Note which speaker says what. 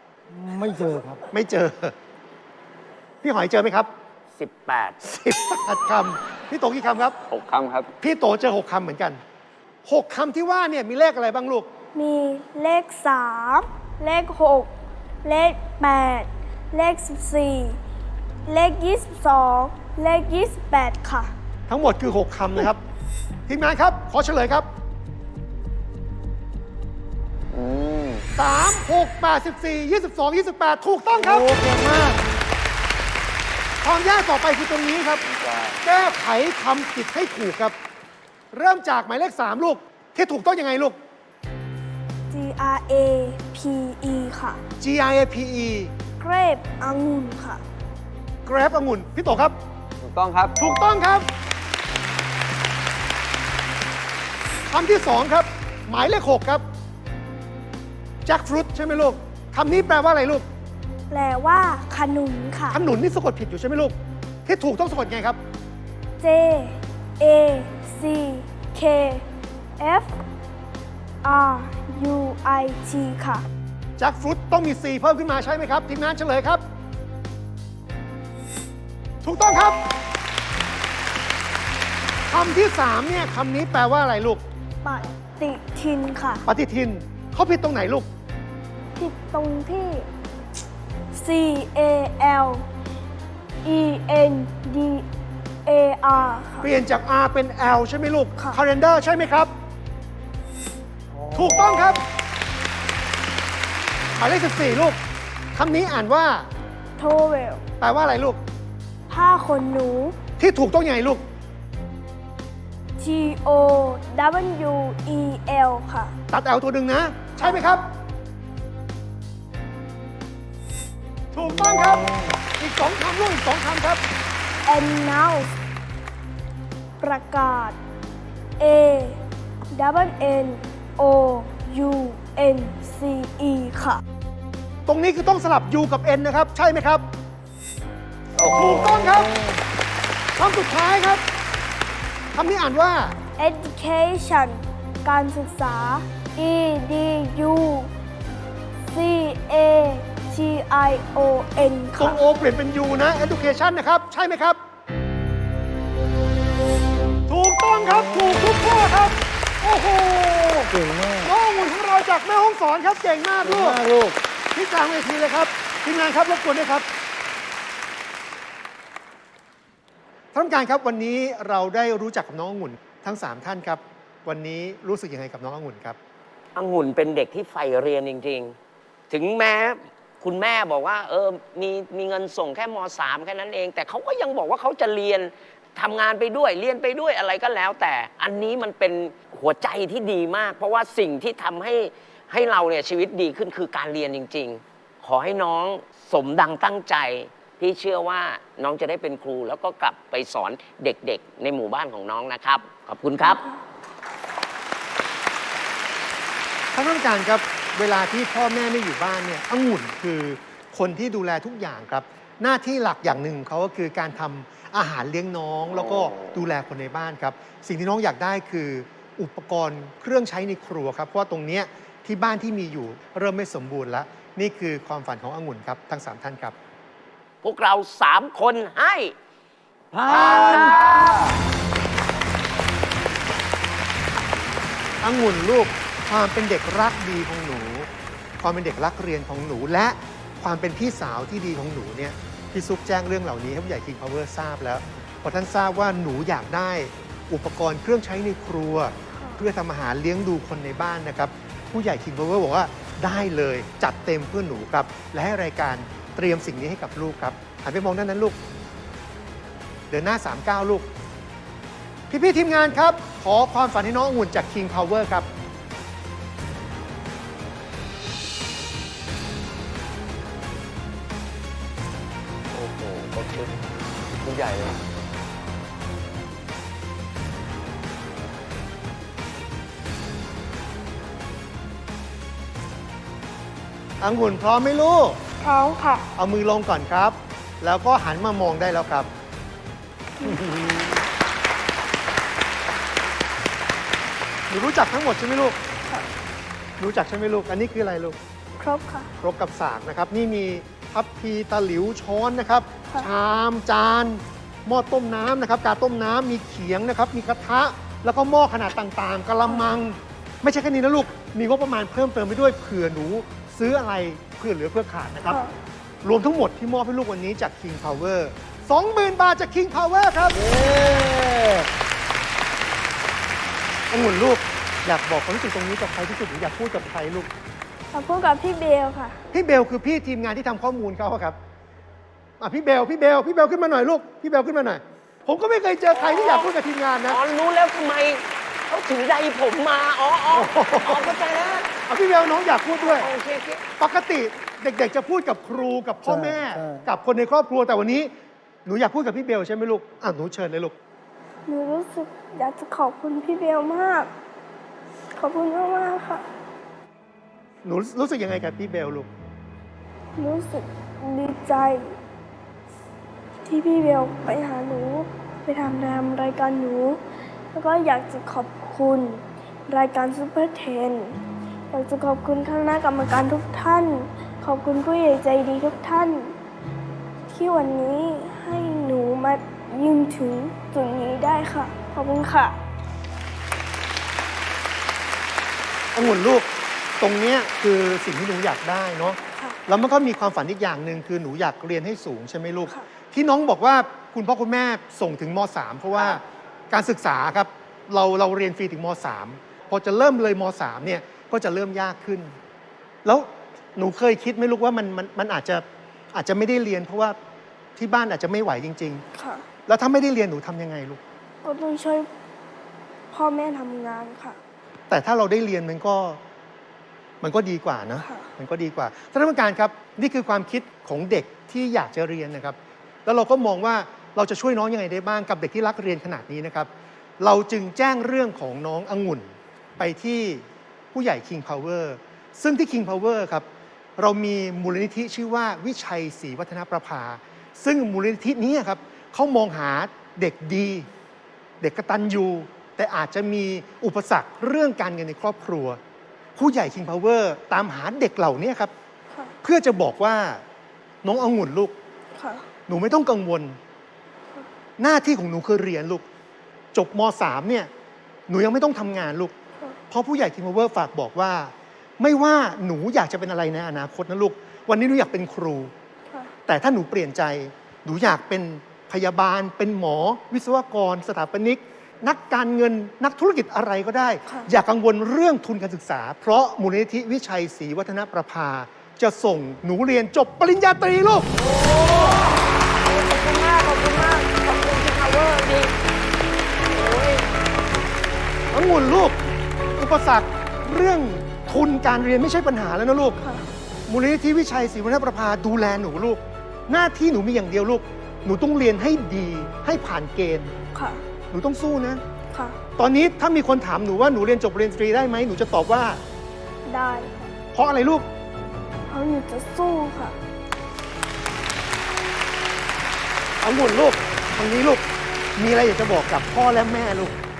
Speaker 1: ไม่เจอครับ
Speaker 2: ไม่เจอ พี่หอยเจอไหมครับ
Speaker 3: 18
Speaker 2: สิบแปดคำพี่โตกี่คำครับ
Speaker 4: หกคำครับ
Speaker 2: พี่โตเจอหกคำเหมือนกันหกคำที่ว่าเนี่ยมีเลขอะไรบ้างลูก
Speaker 5: มีเลขสามเลขหกเลขแปดเลขสิบสี่เลขยี่สิบสองเลขยี่สิบแปดค่ะ
Speaker 2: ทั้งหมดคือ 6คำนะครับ ทีมงานครับ ขอเฉลยครับ
Speaker 4: อืม
Speaker 2: 3 6 8 14 22 28 ถูกต้องครับ
Speaker 1: โอ้เก่งมาก
Speaker 2: ความยากต่อไปคือตรงนี้ครับ แก้ไขคำผิดให้ถูกครับ เริ่มจากหมายเลข 3 ลูก ที่ถูกต้องยังไงลูก
Speaker 5: G R A P E ค่ะ
Speaker 2: G I A P E
Speaker 5: เกรปองุ่นค่ะ
Speaker 2: grab องุ่น พี่โตครับ
Speaker 4: ถูกต้องครับ
Speaker 2: ถูกต้องครับ คำที่สองครับ หมายเลข 6 ครับ jackfruit ใช่ไหมลูกคำนี้แปลว่าอะไรลูก
Speaker 5: แปลว่า ขนุนค่ะ
Speaker 2: ขนุนนี่สะกดผิดอยู่ใช่ไหมลูก ที่ถูกต้องสะกดไงครับ
Speaker 5: J A C K F R U I T ค่ะ
Speaker 2: แจ็คฟรุตต้องมี C เพิ่มขึ้นมาใช่ไหมครับทีมงานเฉลยครับ ถูกต้องครับคำที่ 3 เนี่ยคำนี้แปลว่าอะไรลูก
Speaker 5: ปฏิทินค่ะ
Speaker 2: ปฏิทินเขาผิดตรงไหนลูก
Speaker 5: ผิดตรงที่ C A L E N D A R ค่ะ
Speaker 2: เปลี่ยนจาก R เป็น L ใช่ไหมลูก
Speaker 5: ค่ะ
Speaker 2: calendar ใช่ไหมครับ ถูกต้องครับหมายเลข14 ลูกคำนี้อ่านว่า
Speaker 5: โทเวล
Speaker 2: แปลว่าอะไรลูก
Speaker 5: ผ้าขนหนู
Speaker 2: ที่ถูกต้องยังไงลูก
Speaker 5: G O W E L ค่ะ
Speaker 2: ตัด L ตัวหนึ่งนะ ใช่ไหมครับ ถูกต้องครับ อีกสองคำลูกอีกสองคำครับ
Speaker 5: announce ประกาศ A W N O U N C E ค่ะ
Speaker 2: ตรงนี้คือต้องสลับ U กับ N นะครับ ใช่ไหมครับ ถูกต้องครับคำสุดท้ายครับคำนี้อ่านว่า
Speaker 5: education การศึกษา E D U C A T I O N
Speaker 2: ตรง
Speaker 5: ค่ะ
Speaker 2: O เปลี่ยนเป็น U นะ education นะครับ ใช่ไหมครับ ถูกต้องครับ ถูกทุกข้อครับ โอ้โห
Speaker 1: เก่งมาก
Speaker 2: น้ององุ่นของเราจากแม่ห้องสอนครับ เก่งมาก
Speaker 1: เก่ง
Speaker 2: ลูก
Speaker 1: มากลูก
Speaker 2: ที่กลางเวทีเลยครับทีมงานครับรบกวนด้วยครับ ท่านผู้การครับวันนี้เราได้รู้จักกับน้ององุ่นทั้ง 3 ท่านครับ วันนี้รู้สึกยังไงกับน้ององุ่นครับ
Speaker 3: องุ่นเป็นเด็กที่ใฝ่เรียนจริง ๆ ถึงแม้คุณแม่บอกว่า เออมีมีเงินส่งแค่มสามแค่นั้นเอง แต่เขาก็ยังบอกว่าเขาจะเรียนทำงานไปด้วยเรียนไปด้วยอะไรก็แล้ว แต่อันนี้มันเป็นหัวใจที่ดีมาก เพราะว่าสิ่งที่ทำให้ให้เราเนี่ยชีวิตดีขึ้นคือการเรียนจริง ๆ ขอให้น้องสมดังตั้งใจ พี่เชื่อว่าน้องจะได้เป็นครู แล้วก็กลับไปสอนเด็กๆ ในหมู่บ้านของน้องนะครับ ขอบคุณครับ
Speaker 2: ท่านผู้การครับเวลาที่พ่อแม่ไม่อยู่บ้านเนี่ยองุ่นคือคนที่ดูแลทุกอย่างครับ หน้าที่หลักอย่างหนึ่งของเขาก็คือการทำอาหารเลี้ยงน้อง แล้วก็ดูแลคนในบ้านครับ สิ่งที่น้องอยากได้คืออุปกรณ์เครื่องใช้ในครัวครับ เพราะว่าตรงเนี้ยที่บ้านที่มีอยู่เริ่มไม่สมบูรณ์แล้ว นี่คือความฝันขององุ่นครับทั้งสามท่านครับ
Speaker 3: พวกเราสามคนให้
Speaker 1: ผ่าน
Speaker 2: องุ่นลูกความเป็นเด็กรักดีของหนู ความเป็นเด็กรักเรียนของหนูและความเป็นพี่สาวที่ดีของหนูเนี่ยพี่ซุปแจ้งเรื่องเหล่านี้ให้ผู้ใหญ่ King Power ทราบแล้วพอท่านทราบว่าหนูอยากได้อุปกรณ์เครื่องใช้ในครัว เพื่อทำอาหารเลี้ยงดูคนในบ้านนะครับ ผู้ใหญ่ King Power บอกว่าได้เลยจัดเต็มเพื่อหนูครับ และให้รายการ เตรียมสิ่งนี้ให้กับลูกครับหันไปมองด้านนั้นลูก เดินหน้า 39 ลูก พี่ๆทีมงานครับ ขอความฝันให้น้ององุ่นจาก King Power ครับ
Speaker 4: โอ้โหครบชุดชุดใหญ่เลย
Speaker 2: องุ่นพร้อมไหมลูก
Speaker 5: พร้อมค่ะ
Speaker 2: เอามือลงก่อนครับ แล้วก็หันมามองได้แล้วครับ หนูรู้จักทั้งหมดใช่ไหมลูก
Speaker 5: ค่ะ
Speaker 2: รู้จักใช่ไหมลูก อันนี้คืออะไรลูก
Speaker 5: ครบค่ะ
Speaker 2: ครกกับสากนะครับ นี่มีทัพพีตะหลิวช้อนนะครับ
Speaker 5: ค่ะ
Speaker 2: ชามจานหม้อต้มน้ำนะครับ กาต้มน้ำมีเขียงนะครับ มีกระทะ แล้วก็หม้อขนาดต่างๆกะละมัง ไม่ใช่แค่นี้นะลูก มีงบประมาณเพิ่มเติมไปด้วยเผื่อหนู ซื้ออะไร เพื่อเหลือเพื่อขาดนะครับ
Speaker 5: ค่ะ
Speaker 2: รวมทั้งหมดที่มอบให้ลูกวันนี้จาก King Power 20,000 บาทจาก King Power ครับองุ่นลูกอยากบอกความรู้สึกตรงนี้กับใครที่สุดหรืออยากพูดกับใครลูก
Speaker 5: ขอพูดกับพี่เบลค่ะ
Speaker 2: พี่เบลคือพี่ทีมงานที่ทำข้อมูลเขาอะครับอะพี่เบลพี่เบลพี่เบลขึ้นมาหน่อยลูกพี่เบลขึ้นมาหน่อย ผมก็ไม่เคยเจอใครที่อยากพูดกับทีมงานนะ
Speaker 3: อ๋อรู้แล้วทำไมเขาถือใดผมมา อ๋ออ๋ออ๋อเข้าใจแล้ว
Speaker 2: อะพี่เบลน้องอยากพูดด้วย
Speaker 3: โอเคโอเค
Speaker 2: ปกติเด็กๆ จะพูดกับครูกับพ่อแม่
Speaker 1: ใช่
Speaker 2: กับคนในครอบครัวแต่วันนี้หนูอยากพูดกับพี่เบลใช่ไหมลูกอะหนูเชิญเลยลูก
Speaker 5: หนูรู้สึกอยากจะขอบคุณพี่เบลมาก ขอบคุณมากมากๆค่ะ
Speaker 2: หนูรู้สึกยังไงกับพี่เบลลูก
Speaker 5: รู้สึกดีใจ ที่พี่เบลไปหาหนู ไปทำตามรายการหนู แล้วก็อยากจะขอบคุณ รายการซูเปอร์เทน อยากจะขอบคุณคณะกรรมการทุกท่าน ขอบคุณผู้ใหญ่ใจดีทุกท่าน ที่วันนี้ให้หนูมายืนถึงจุดนี้ได้ค่ะ ขอบคุณค่ะ
Speaker 2: องุ่นลูกตรงเนี้ยคือสิ่งที่หนูอยากได้เนาะ
Speaker 5: ค่ะ
Speaker 2: แล้วมันก็มีความฝันอีกอย่างหนึ่งคือหนูอยากเรียนให้สูงใช่ไหมลูก
Speaker 5: ค่ะ
Speaker 2: ที่น้องบอกว่าคุณพ่อคุณแม่ส่งถึงม .3 เพราะว่าการศึกษาครับเราเราเรียนฟรีถึงม .3 พอจะเริ่มเลยม .3 เนี่ย ก็จะเริ่มยากขึ้น แล้วหนูเคยคิดไหมลูกว่ามันมันมันอาจจะอาจจะไม่ได้เรียน เพราะว่าที่บ้านอาจจะไม่ไหวจริง
Speaker 5: ค่ะ
Speaker 2: ๆ แล้วถ้าไม่ได้เรียนหนูทำยังไงลูก
Speaker 5: ก็ต้องช่วยพ่อแม่ทำงานค่ะ
Speaker 2: แต่ถ้าเราได้เรียนมันก็มันก็ดีกว่านะ
Speaker 5: ค่ะ
Speaker 2: มันก็ดีกว่าท่านผู้การครับ นี่คือความคิดของเด็กที่อยากจะเรียนนะครับ แล้วเราก็มองว่าเราจะช่วยน้องยังไงได้บ้างกับเด็กที่รักเรียนขนาดนี้นะครับ เราจึงแจ้งเรื่องของน้ององุ่นไปที่ ผู้ใหญ่ King Power ซึ่งที่ King Power ครับเรามีมูลนิธิชื่อว่าวิชัยศรีวัฒนประภา ซึ่งมูลนิธินี้ครับเขามองหาเด็กดี เด็กกตัญญูแต่อาจจะมีอุปสรรคเรื่องการเงินในครอบครัว ผู้ใหญ่ King Power ตามหาเด็กเหล่านี้ครับ
Speaker 5: ค่ะ
Speaker 2: เพื่อจะบอกว่าน้ององุ่นลูก
Speaker 5: ค่ะ
Speaker 2: หนูไม่ต้องกังวล หน้าที่ของหนูคือเรียนลูก จบม .3 เนี่ยหนูยังไม่ต้องทำงานลูก
Speaker 5: ค่ะ
Speaker 2: เพราะผู้ใหญ่ King Power ฝากบอกว่า ไม่ว่าหนูอยากจะเป็นอะไรในอนาคตนะลูก วันนี้หนูอยากเป็นครู
Speaker 5: ค่ะ
Speaker 2: แต่ถ้าหนูเปลี่ยนใจ หนูอยากเป็นพยาบาล เป็นหมอ วิศวกร สถาปนิก นักการเงิน นักธุรกิจอะไรก็ได้
Speaker 5: ค่ะ
Speaker 2: อย่ากังวลเรื่องทุนการศึกษา เพราะมูลนิธิวิชัยศรีวัฒนประภา จะส่งหนูเรียนจบปริญญาตรีลูก
Speaker 3: ขอบคุณมาก ขอบคุณมาก ขอบคุณที่ power ดีโอ้ย
Speaker 2: องุ่นลูกอุ ปสรรคเรื่องทุนการเรียนไม่ใช่ปัญหาแล้วนะลูก
Speaker 5: ค่ะ
Speaker 2: มูลนิธิวิชัยศรีวัฒนประภาดูแลหนูลูก หน้าที่หนูมีอย่างเดียวลูก หนูต้องเรียนให้ดีให้ผ่านเกณฑ์
Speaker 5: ค่ะ
Speaker 2: หนูต้องสู้นะ
Speaker 5: ค่ะ
Speaker 2: ตอนนี้ถ้ามีคนถามหนูว่าหนูเรียนจบปริญญาตรีได้ไหมหนูจะตอบว่า
Speaker 5: ได้ค่ะ
Speaker 2: เพราะอะไรลูก
Speaker 5: เพราะหนูจะสู้ค่ะ
Speaker 2: เอาหมุนลูกทางนี้ลูก มีอะไรอยากจะบอกกับพ่อและแม่ลูกห